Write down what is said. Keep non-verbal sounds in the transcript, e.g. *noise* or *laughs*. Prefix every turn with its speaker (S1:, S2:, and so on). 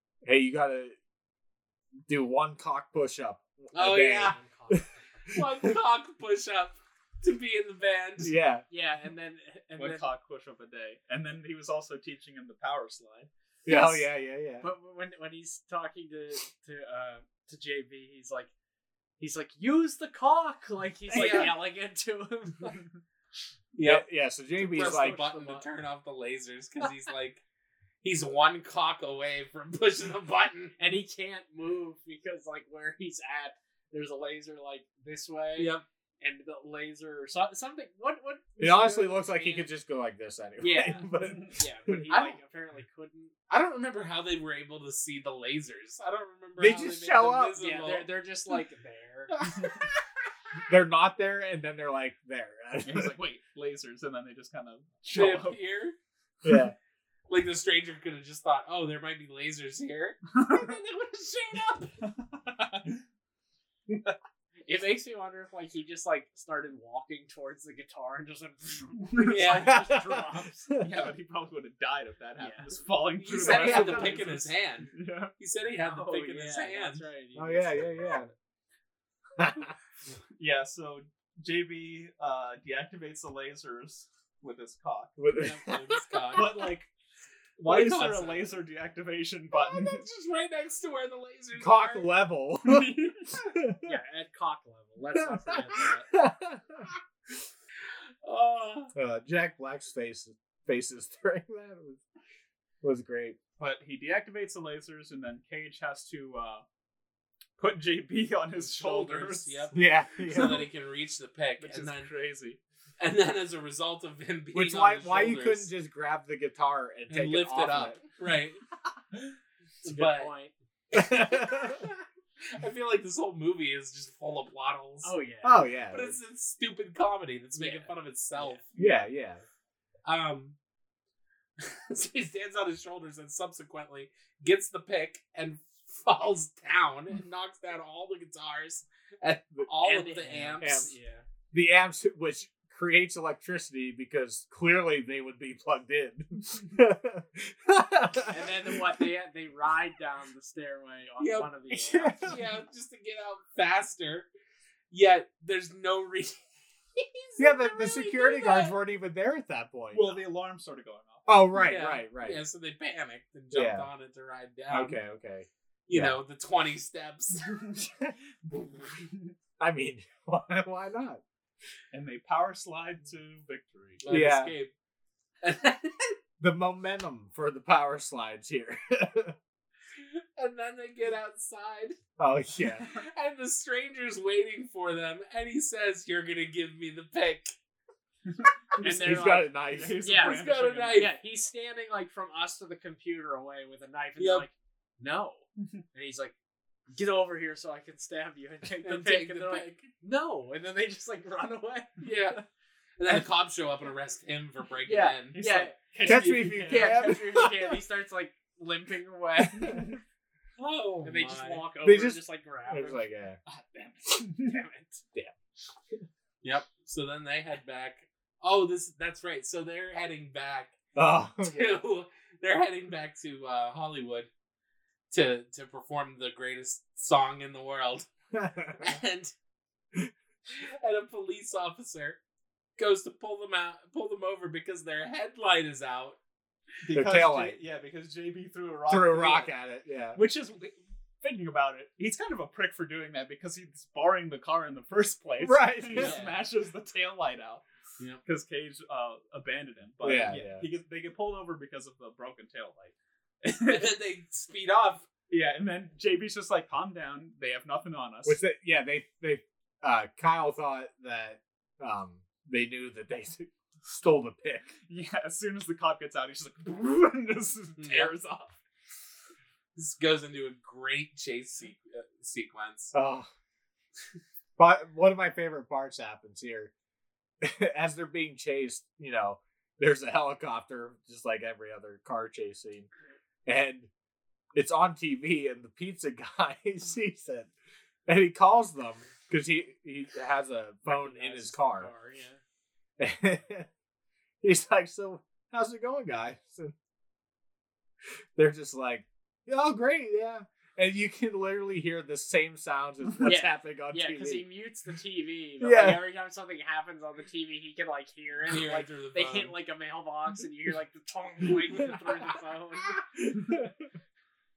S1: "Hey, you got to do one cock push up."
S2: Oh, yeah.
S3: *laughs*
S2: One cock push up to be in the band.
S1: Yeah.
S3: Yeah, and then and
S4: One
S3: then,
S4: cock push up a day, and then he was also teaching him the power slide.
S1: Yeah, Oh
S3: Yes.
S1: yeah, yeah, yeah.
S3: but when when he's talking to to uh to JB, he's like he's like use the cock, like he's like
S2: Yeah.
S3: yelling into *laughs* him.
S2: Yep.
S1: Yeah, yeah, so JB's
S2: Press
S1: like
S2: the button to
S3: Vermont.
S2: turn off the lasers because he's like, he's one cock away from pushing the button.
S3: and he can't move because like where he's at, there's a laser like this way,
S2: Yep.
S3: and the laser or so, something. What what?
S1: It honestly looks like he could just go like this anyway.
S3: Yeah.
S1: *laughs* but
S3: Yeah, but he
S2: *laughs* I
S3: like apparently couldn't.
S2: I don't remember how they were able to see the lasers. I don't remember.
S1: They
S2: how
S1: just
S2: made
S1: show
S2: them
S1: up.
S2: visible.
S3: Yeah, they're they're just like
S2: *laughs*
S3: there.
S1: they're not there, and then they're like there. *laughs*
S4: And he's like, "Wait, lasers!" And then they just kind of show
S2: They
S4: up.
S2: appear. *laughs*
S1: yeah,
S2: Like the stranger could have just thought, oh, there might be lasers
S3: *laughs*
S2: here. *laughs* and then they would have showed up.
S3: It makes me wonder if like he just like started walking towards the guitar and *laughs* just like,
S2: Yeah.
S3: just drops.
S4: *laughs* Yeah, but he probably would have died if that happened.
S3: Yeah.
S4: Just falling
S2: He
S4: through.
S2: said he
S4: rest
S2: had
S4: of
S2: the pick in his
S4: lasers.
S2: hand.
S4: *laughs* Yeah.
S2: He said he had the
S3: Oh,
S2: pick in
S3: yeah,
S2: his hand.
S3: *laughs* that's right, he
S1: oh
S3: was-
S1: yeah,
S2: *laughs*
S1: yeah, yeah.
S4: Yeah. So JB uh, deactivates the lasers with his cock.
S1: With-
S2: Yeah, with his cock.
S4: But like, why is
S2: Laser
S4: there a
S2: sign.
S4: laser deactivation
S2: Oh,
S4: button?
S2: that's just right next to where the lasers
S1: cock
S2: are.
S1: level. *laughs*
S3: yeah, at cock level. Let's not forget that.
S2: *laughs* Oh.
S3: *laughs*
S1: uh, Jack Black's face faces *laughs* during that was, was great.
S4: but he deactivates the lasers, and then Cage has to uh, put JB *laughs* on his shoulders.
S2: Shoulders, yep. *laughs*
S1: Yeah,
S2: so that he can reach the
S4: *laughs*
S2: pick,
S4: Which
S2: and
S4: is
S2: then
S4: crazy.
S2: and then as a result of him being
S1: which
S2: on
S1: why
S2: his
S1: why you
S2: shoulders
S1: couldn't just grab the guitar and, take
S2: and lift
S1: it,
S2: it up, right?
S3: *laughs* It's a good
S2: But-
S3: point.
S2: I feel like this whole movie is just full of waddles,
S3: Oh yeah.
S1: oh yeah,
S2: but it's, it's stupid comedy that's making
S3: Yeah.
S2: fun of itself.
S1: yeah, yeah.
S2: Um, *laughs* so he stands on his shoulders and subsequently gets the pick and *laughs* falls down and knocks down all the guitars and all
S3: And
S2: of the amps.
S1: amps.
S3: Yeah.
S1: the amps which creates electricity because clearly they would be plugged in *laughs*
S3: And then the, what they they ride down the stairway on
S2: *laughs* Yep.
S3: one of the amps.
S2: yeah, *laughs* just to get out faster. Yet there's no *laughs* reason.
S1: yeah the, the security guards weren't even there at that point
S4: Well, the alarm started going off.
S1: oh right right right
S2: Yeah, so they panicked and jumped
S1: Yeah.
S2: on it to ride
S3: Um,
S2: down.
S1: okay okay
S2: You
S1: Yeah.
S2: know, the 20 steps. *laughs*
S1: i mean *laughs* why, why not
S4: and they power slide to victory.
S2: and
S1: Yeah.
S2: escape. And then,
S1: the momentum for the power slides here *laughs*
S2: and then they get outside,
S1: oh yeah
S2: and the stranger's waiting for them, and he says, You're going to give me the pick.
S3: And
S1: he's
S3: they're
S1: got
S3: like-
S1: a knife
S4: He's
S3: *laughs* Yeah,
S2: he's got a
S4: brandishing
S2: knife.
S3: yeah, he's standing like from us to the computer away with a knife, and they're
S2: Yep.
S3: like, "No," and he's like, "Get over here so I can stab you and
S2: *laughs*
S3: take the
S2: And
S3: pick."
S2: take
S3: and
S2: the
S3: they're like,
S2: pick.
S3: "No," and then they just like run away.
S2: Yeah. *laughs* And then the cops show up and arrest him for breaking
S3: Yeah.
S2: in.
S4: He's
S3: yeah,
S4: like,
S1: Catch me if you
S3: yeah,
S1: can.
S3: catch me if you can. He starts like limping away, and
S2: Oh,
S3: they just
S2: my.
S3: walk over,
S1: They
S3: and
S1: just-
S3: just like grab.
S1: i was
S3: him.
S1: like yeah
S2: *laughs* Ah, damn it.
S3: Damn it!
S2: Yep. So then they head back. Oh, this that's right. So they're heading back
S1: oh
S2: *laughs*
S1: *laughs*
S2: to they're heading back to uh, Hollywood to to perform the greatest song in the world.
S3: *laughs*
S2: And and a police officer goes to pull them out pull them over because their headlight is out. *laughs*
S1: Their
S4: because J-
S1: taillight.
S4: yeah, because JB threw a rock.
S1: threw a
S4: through
S1: rock
S4: it.
S1: at it yeah
S4: Which is thinking about it, he's kind of a prick for doing that because he's borrowing the car in the first place. *laughs*
S1: Right.
S4: He
S2: Yeah.
S4: smashes the taillight out.
S2: Yep.
S4: Because Cage uh, abandoned him. But
S1: Yeah,
S4: yeah,
S1: yeah.
S4: He gets, they get pulled over because of the broken taillight.
S2: And then they speed off.
S4: Yeah, and then JB's just like, calm down. They have nothing on us.
S1: Which they, yeah, they they uh Kyle thought that um they knew that they *laughs* stole the pick.
S4: *laughs* yeah, as soon as the cop gets out, he's just like, *laughs* and just tears off.
S2: This goes into a great chase se- uh, sequence.
S1: Oh. But one of my favorite parts happens here. *laughs* As they're being chased, you know, there's a helicopter just like every other car chase scene. *laughs* And it's on TV and the pizza guy sees it and he calls them because he he has a phone in his car.
S3: yeah.
S1: He's like, "So how's it going, guys?" So *laughs* they're just like, "Yeah, "Oh, great, yeah." And you can literally hear the same sounds as what's
S3: *laughs* Yeah.
S1: happening on
S3: Yeah,
S1: TV.
S3: because he mutes the TV. But
S1: Yeah.
S3: like every time something happens on the TV, he can like hear it.
S2: Hear it
S3: like
S2: through the
S3: they
S2: phone.
S3: hit like a mailbox, and you hear like the tong ring through the phone.